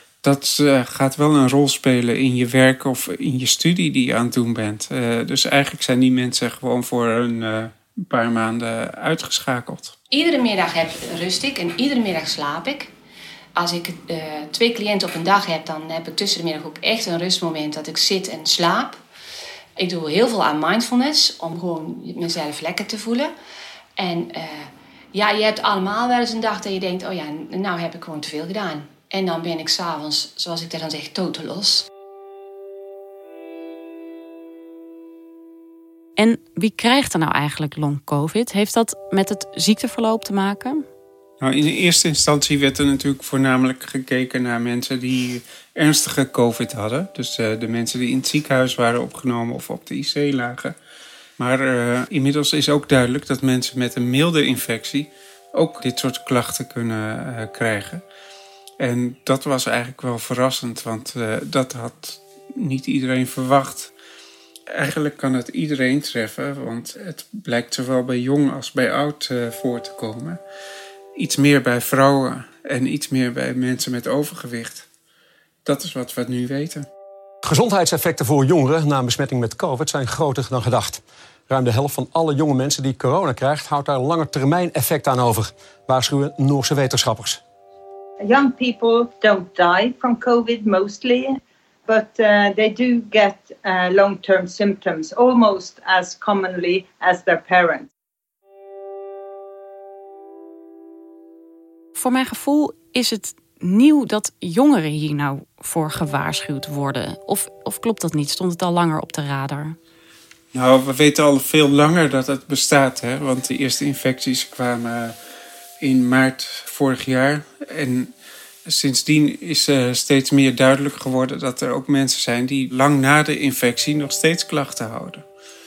Dat gaat wel een rol spelen in je werk of in je studie die je aan het doen bent. dus eigenlijk zijn die mensen gewoon voor een paar maanden uitgeschakeld. Iedere middag heb, rust ik en iedere middag slaap ik. Als ik twee cliënten op een dag heb, dan heb ik tussen de middag ook echt een rustmoment dat ik zit en slaap. Ik doe heel veel aan mindfulness om gewoon mezelf lekker te voelen. En ja, je hebt allemaal wel eens een dag dat je denkt: oh ja, nou heb ik gewoon te veel gedaan. En dan ben ik s'avonds, zoals ik dat dan zeg, totaal los. En wie krijgt er nou eigenlijk long-covid? Heeft dat met het ziekteverloop te maken? Nou, in de eerste instantie werd er natuurlijk voornamelijk gekeken naar mensen die ernstige COVID hadden. Dus uh, de mensen die in het ziekenhuis waren opgenomen of op de IC lagen. Maar uh, inmiddels is ook duidelijk dat mensen met een milde infectie ook dit soort klachten kunnen uh, krijgen. En dat was eigenlijk wel verrassend, want dat had niet iedereen verwacht. Eigenlijk kan het iedereen treffen, want het blijkt zowel bij jong als bij oud voor te komen iets meer bij vrouwen en iets meer bij mensen met overgewicht. Dat is wat we nu weten. Gezondheidseffecten voor jongeren na een besmetting met COVID zijn groter dan gedacht. Ruim de helft van alle jonge mensen die corona krijgt, houdt daar lange termijn effect aan over, waarschuwen Noorse wetenschappers. Young people don't die from COVID mostly, but uh, they do get uh, long-term symptoms almost as commonly as their parents. Voor mijn gevoel is het nieuw dat jongeren hier nou voor gewaarschuwd worden. Of, of klopt dat niet? Stond het al langer op de radar? Nou, we weten al veel langer dat het bestaat. Hè? Want de eerste infecties kwamen in maart vorig jaar. En sindsdien is uh, steeds meer duidelijk geworden dat er ook mensen zijn die lang na de infectie nog steeds klachten houden.